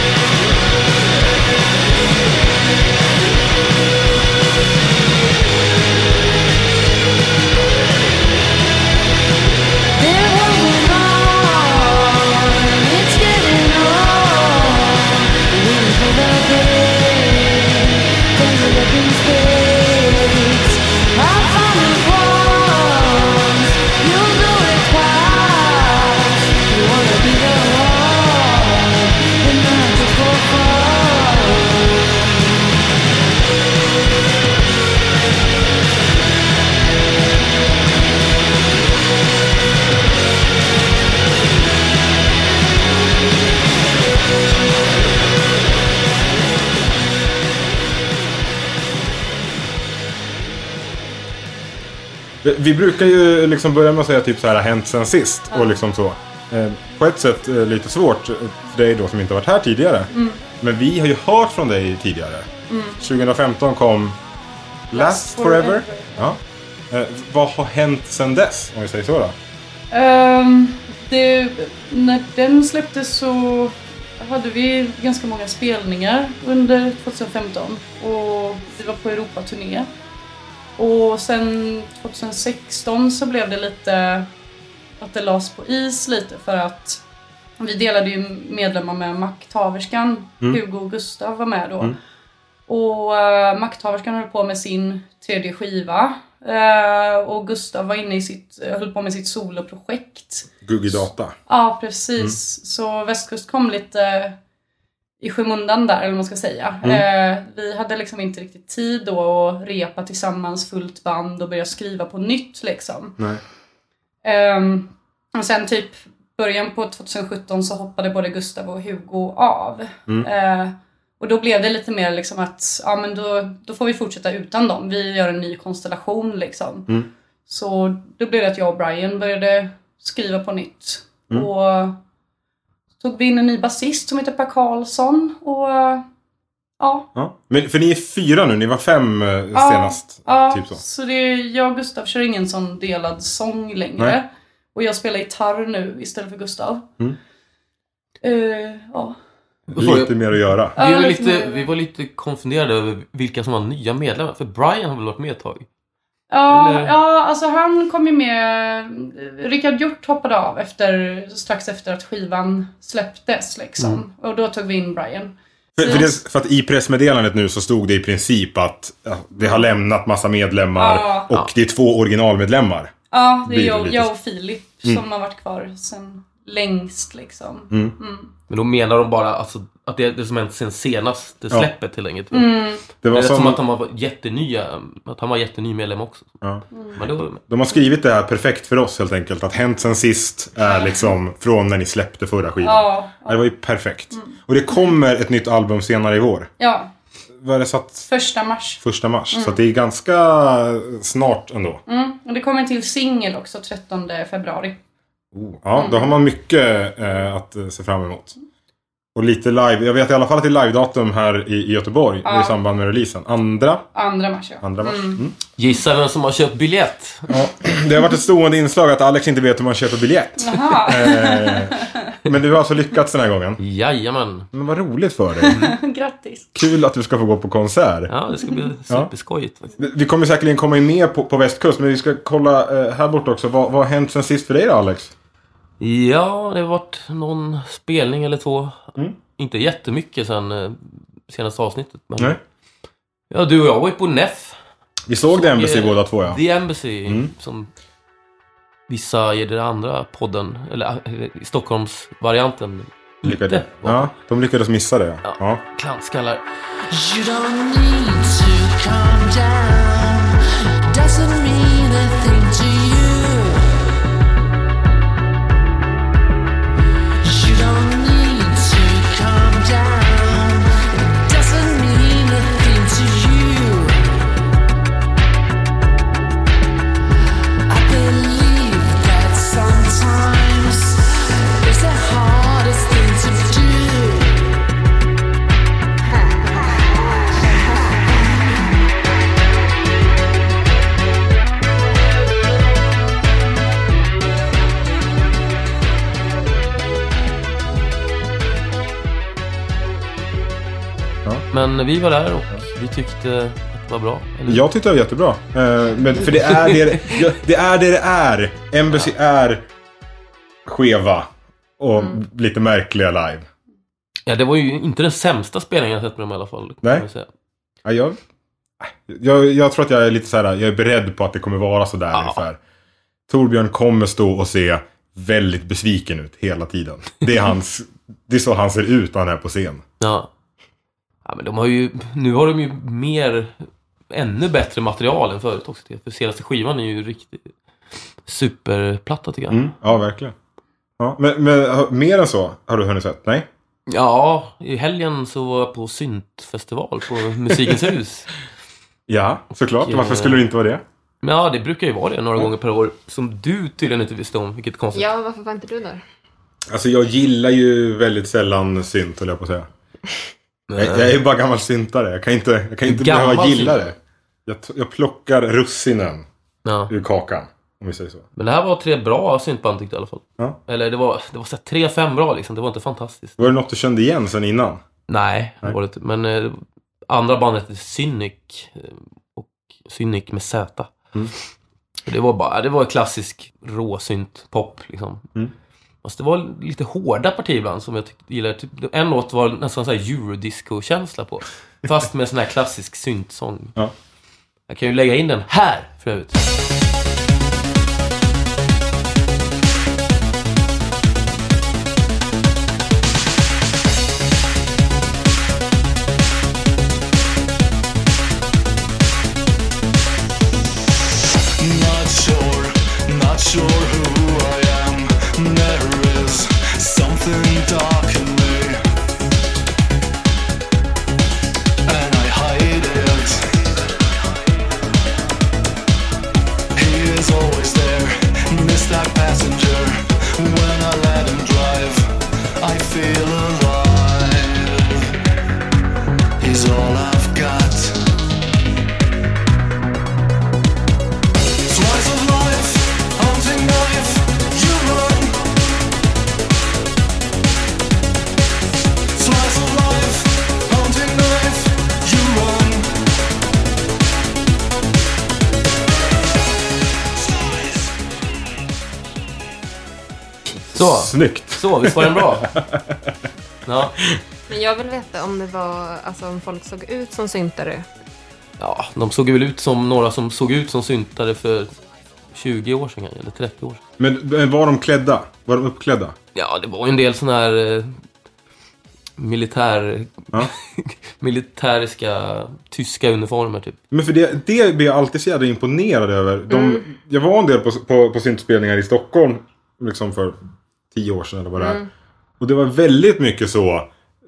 Vi, vi brukar ju liksom börja med att säga typ så här hänt sen sist och liksom så. Eh, på ett sätt eh, lite svårt eh, för dig då som inte varit här tidigare. Men vi har ju hört från dig tidigare. 2015 kom Last Forever. Ja. Eh, vad har hänt sen dess om vi säger så då? Ehm, det, när den släpptes så hade vi ganska många spelningar under 2015 och vi var på Europaturné. Och sen 2016 så blev det lite att det lades på is lite för att vi delade ju medlemmar med Makthaverskan. Mm. Hugo och Gustav var med då. Mm. Och uh, Makthaverskan höll på med sin tredje skiva. Eh, och Gustav var inne i sitt, eh, höll på med sitt soloprojekt. Googie Data. Ja, precis. Så västkust kom lite eh, i skymundan där, eller vad man ska säga. Eh, vi hade liksom inte riktigt tid då att repa tillsammans fullt band och börja skriva på nytt liksom. Nej. Ehm, och sen typ början på 2017 så hoppade både Gustav och Hugo av. Eh, och då blev det lite mer liksom att ja, men då, då får vi fortsätta utan dem. Vi gör en ny konstellation liksom. Mm. Så då blev det att jag och Brian började skriva på nytt. Och tog vi in en ny basist som heter Per Karlsson. Och ja, Ja. Men, för ni är fyra nu, ni var fem eh, Ja, senast. ja Typ så. det är, jag och Gustav kör ingen sån delad sång längre. Nej. Och jag spelar gitarr nu istället för Gustav. Mm. Eh, ja. Lite mer att göra. Vi var, Ja, lite, lite- vi var lite konfunderade över vilka som var nya medlemmar. För Brian har väl varit med ett tag? Ja, Eller- ja, alltså han kom ju med... Rickard Hjort hoppade av efter, strax efter att skivan släpptes. Liksom. Och då tog vi in Brian. Mm. För, för, det, för att i pressmeddelandet nu så stod det i princip att ja, det har lämnat massa medlemmar Ja. och det är två originalmedlemmar. Ja, det Blir är det jag, lite- jag och Filip som har varit kvar sen längst liksom. Mm. Mm. Men då menar de bara alltså, att det är det som hänt sen senaste Ja. Alltså, släppet helt enkelt. Mm. Det Det var är som, som, att han var jättenya, att han var jätteny medlem också. ja. Men då, De har skrivit det här perfekt för oss helt enkelt. Att hänt sen sist är liksom från när ni släppte förra skivan. Ja, Mm. Ja, Det var ju perfekt. Och det kommer ett nytt album senare i vår. ja, Vad är det satt? första mars. Första mars. Så att det är ganska snart ändå. Mm. Och det kommer en till singel också 13 februari. Oh, ja, då har man mycket eh, att eh, se fram emot. Och lite live. Jag vet i alla fall att det är live-datum här i, i Göteborg Ja. i samband med releasen. Andra, Andra mars ja. andra mars. Mm. gissa vem som har köpt biljett? Ja, det har varit ett stående inslag att Alex inte vet hur man köper biljett. Jaha, Eh, men du har alltså lyckats den här gången. Jajamän. Men vad roligt för dig. grattis. Kul att du ska få gå på konsert. Ja, det ska bli superskojigt. faktiskt. Vi kommer säkerligen komma in mer på, på västkust, men vi ska kolla eh, här borta också. Vad, vad har hänt sen sist för dig då, Alex? Ja, det har varit någon spelning eller två. Inte jättemycket sen eh, senaste avsnittet. Men... Nej. Ja, du och jag var ju på NEF. Vi såg det Embassy Eh, båda två, ja. Mm. The Embassy. Som vissa i den andra podden, eller eh, Stockholmsvarianten, Lyckades. Ja, de lyckades missa det. Ja. Ja. klantskallar. You don't need to calm down. Doesn't mean a thing to you. You don't need to calm down. It doesn't mean a thing to you. I believe that sometimes it's the hardest thing to do. Men vi var där och vi tyckte att det var bra. Eller? Jag tyckte det var jättebra. Eh, men, för det är det ja, det är. Det det är. Embassy är skeva och lite märkliga live. Ja, det var ju inte den sämsta spelningen jag sett med dem i alla fall. kan Nej. man säga. Ja, jag, jag, jag tror att jag är lite så här, jag är beredd på att det kommer vara så där ungefär. Torbjörn kommer stå och se väldigt besviken ut hela tiden. Det är, hans, det är så han ser ut när han är på scen. Ja. ja, men de har ju... Nu har de ju mer... Ännu bättre material än förut också. tycker jag. För senaste skivan är ju riktigt superplatta tycker jag. Ja, verkligen. Ja, men, men har- mer än så har du hunnit sett? Nej? Ja, i helgen så var jag på syntfestival på Musikens hus. Ja, såklart. Ja. Varför skulle det inte vara det? Men ja, det brukar ju vara det några gånger per år. Som du tydligen inte visste om, vilket är konstigt. Ja, varför var inte du där? Alltså jag gillar ju väldigt sällan synt, höll jag på att säga. Jag, jag är ju bara gammal syntare. Jag kan inte, jag kan inte Gammal behöva gilla syntare. det. Jag, t- jag plockar russinen Ja. ur kakan, om vi säger så. Men det här var tre bra syntband tyckte jag i alla fall. Ja. Eller det var, det var så här tre, fem bra liksom. Det var inte fantastiskt. Var det något du kände igen sen innan? Nej, det var det inte. Men eh, andra bandet hette Cynic. eh, Och Cynic med Z. Mm. Och Det var bara, det var klassisk råsynt pop liksom. Mm. Fast det var lite hårda partier ibland som jag tyckte, gillade. Typ, en låt var nästan så här eurodisco-känsla på. Fast med sån här klassisk syntsång. Ja. Jag kan ju lägga in den här för övrigt. Not sure, not sure who I am. There is something dark in me, and I hide it. He is always there, Mr. Passenger. When I let him drive, I feel alive. He's all I've got. Slice of life, hunting knife, you run. Slice of life, hunting knife, you run. Så, Snyggt! så visst var den bra? Ja. Men jag vill veta om det var, alltså om folk såg ut som syntare. ja, de såg väl ut som några som såg ut som syntare för 20 år sedan kanske, eller 30 år sedan. Men eh, var de klädda? Var de uppklädda? Ja, det var ju en del sådana här eh, militär, Ja. militäriska tyska uniformer typ. Men för det, det blir jag alltid så jävla imponerad över. De, Jag var en del på, på, på syntspelningar i Stockholm liksom för tio år sedan eller vad det är. Och det var väldigt mycket så